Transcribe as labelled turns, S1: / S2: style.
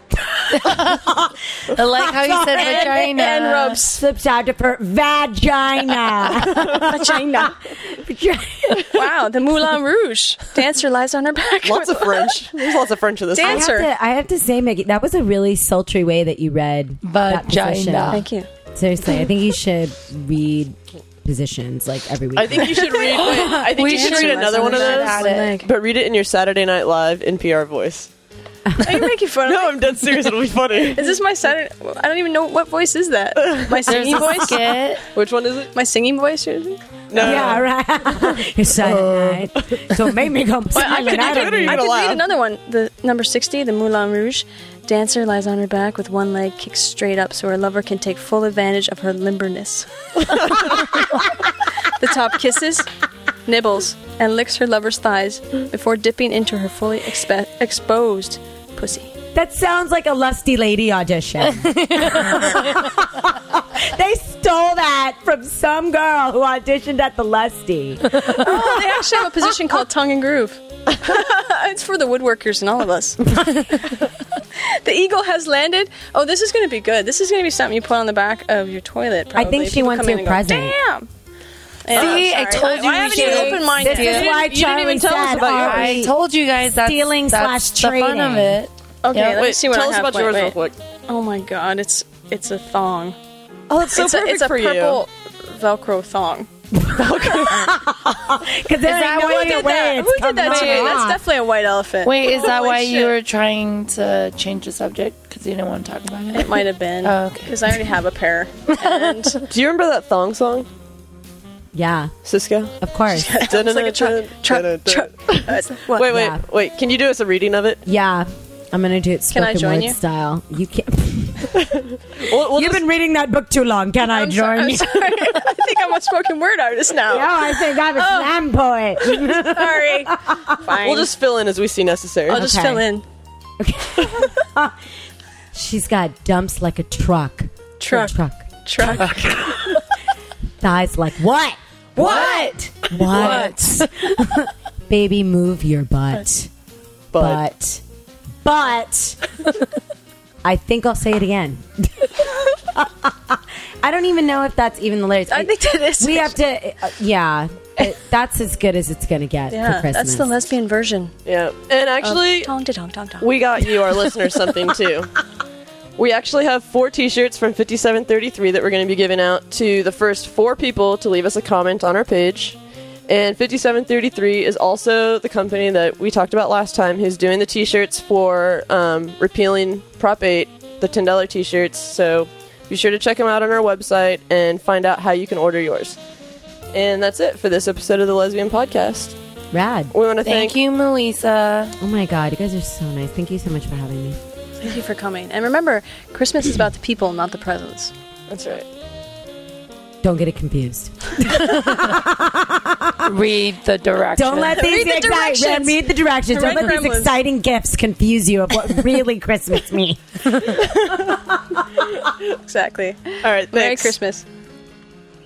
S1: I like how you said vagina.
S2: and rubs.
S3: Slips out of her vagina.
S2: Vagina. wow, the Moulin Rouge. Dancer lies on her back.
S4: lots of French. There's lots of French in this.
S3: I
S2: Dan-
S3: have,
S2: Answer.
S3: to, I have to say, Maggie, that was a really sultry way that you read that position.
S1: Vagina.
S2: Thank you.
S3: Seriously, I think you should read positions like every week.
S4: I think you should read. Wait, I think
S1: We
S4: you should
S1: should
S4: read another one of
S1: listen to
S4: those,
S1: that.
S2: Leg.
S4: but read it in your Saturday Night Live NPR voice.
S2: Are you making fun of
S4: No,
S2: me?
S4: I'm dead serious. It'll be funny.
S2: Is this my Saturday? I don't even know what voice is that. My
S1: There's
S2: singing
S1: a
S2: voice.
S1: skit.
S4: Which one is it?
S2: My singing voice. usually?
S4: No.
S3: Yeah, right. it's Saturday night. So make me come
S2: I
S3: Saturday
S2: could, I
S3: night.
S2: could,
S4: do it or
S3: again.
S2: I could
S4: laugh?
S2: read another one. The number sixty, the Moulin Rouge. Dancer lies on her back with one leg kicked straight up, so her lover can take full advantage of her limberness. the top kisses, nibbles, and licks her lover's thighs before dipping into her fully expe- exposed pussy.
S3: That sounds like a lusty lady audition. they stole that from some girl who auditioned at the lusty.
S2: Oh, they actually have a position called tongue and groove. it's for the woodworkers and all of us. the eagle has landed. Oh, this is going to be good. This is going to be something you put on the back of your toilet. Probably.
S3: I think she
S2: People
S3: wants
S2: come in
S3: your
S2: and go,
S3: present.
S2: Damn.
S1: See, I told you
S2: I
S1: we
S2: haven't
S1: should.
S2: even opened mine
S3: This
S2: yet.
S3: is why
S4: you didn't
S3: Charlie
S4: even tell us
S3: said,
S4: about
S3: "Are
S4: yours."
S3: we
S1: I told you guys that's,
S3: Stealing
S1: that's
S3: slash
S1: the fun of
S3: trading.
S1: it.
S2: Okay,
S1: Yeah.
S2: let me
S4: Wait,
S2: see what
S4: tell
S2: I
S4: us
S2: have.
S4: about
S2: Wait,
S4: yours
S2: wait.
S4: real quick.
S2: Oh my god, it's it's a thong.
S4: Oh, it's so
S2: it's a,
S4: perfect
S2: it's a
S4: for you.
S2: purple Velcro thong.
S3: Because then I
S1: that
S3: know
S1: what
S3: in
S1: did
S3: a way
S2: that?
S3: it's
S2: Who did that
S3: coming
S2: to you?
S3: off.
S2: That's definitely a white elephant.
S1: Wait, is that
S2: Holy
S1: why
S2: shit.
S1: you were trying to change the subject because you didn't want to talk about it?
S2: It might have been.
S1: Oh, okay.
S2: Because I already have a pair. And
S4: Do you remember that thong song,
S3: Yeah,
S4: Siska?
S3: of course.
S2: it's like a truck, truck, truck. Uh, what?
S4: Wait,
S3: Yeah.
S4: wait, wait. Can you do us a reading of it?
S3: Yeah. I'm gonna do it
S2: Can I
S3: spoken
S2: join
S3: word
S2: you?
S3: style. You can't.
S4: We'll, we'll
S3: You've
S4: just-
S3: been reading that book too long. Can I
S2: I'm, so-
S3: join
S2: I'm
S3: you?
S2: sorry. I think I'm a spoken word artist now.
S3: No, I think I'm a
S2: Oh.
S3: slam poet.
S2: Sorry. Fine.
S4: we'll just fill in as we see necessary.
S2: I'll just
S3: Okay.
S2: fill in.
S3: She's got dumps like a truck.
S2: Truck.
S3: Truck.
S2: Truck.
S3: Thighs like what?
S1: What?
S3: What? Baby, move your butt.
S4: but
S3: But, but, I think I'll say it again. I don't even know if that's even the lyrics.
S2: I think that is.
S3: we have to. Uh, yeah, it, that's as good as it's gonna get for
S2: Yeah,
S3: Christmas.
S2: that's the lesbian version.
S4: yeah, and actually,
S2: Tong to tong tong tong.
S4: we got you, our listeners, something too. We actually have four T-shirts from 5733 that we're going to be giving out to the first four people to leave us a comment on our page. And 5733 is also the company that we talked about last time, who's doing the T-shirts for um, repealing Prop 8, the ten dollar T-shirts. So be sure to check them out on our website and find out how you can order yours. And that's it for this episode of the Lesbian Podcast.
S3: Rad.
S4: We want to
S1: Thank you, Melissa.
S3: Oh my god, you guys are so nice. Thank you so much for having me.
S2: Thank you for coming. And remember, Christmas is about the people, not the presents.
S4: That's right.
S3: Don't get it confused.
S1: Read the directions.
S3: Don't let these
S2: Read the
S3: exci-
S2: directions.
S3: read the directions.
S2: Correct
S3: Don't let these
S2: gremlins.
S3: exciting gifts confuse you of what really Christmas means.
S2: Exactly.
S4: All right.
S2: Merry
S4: thanks.
S2: Christmas.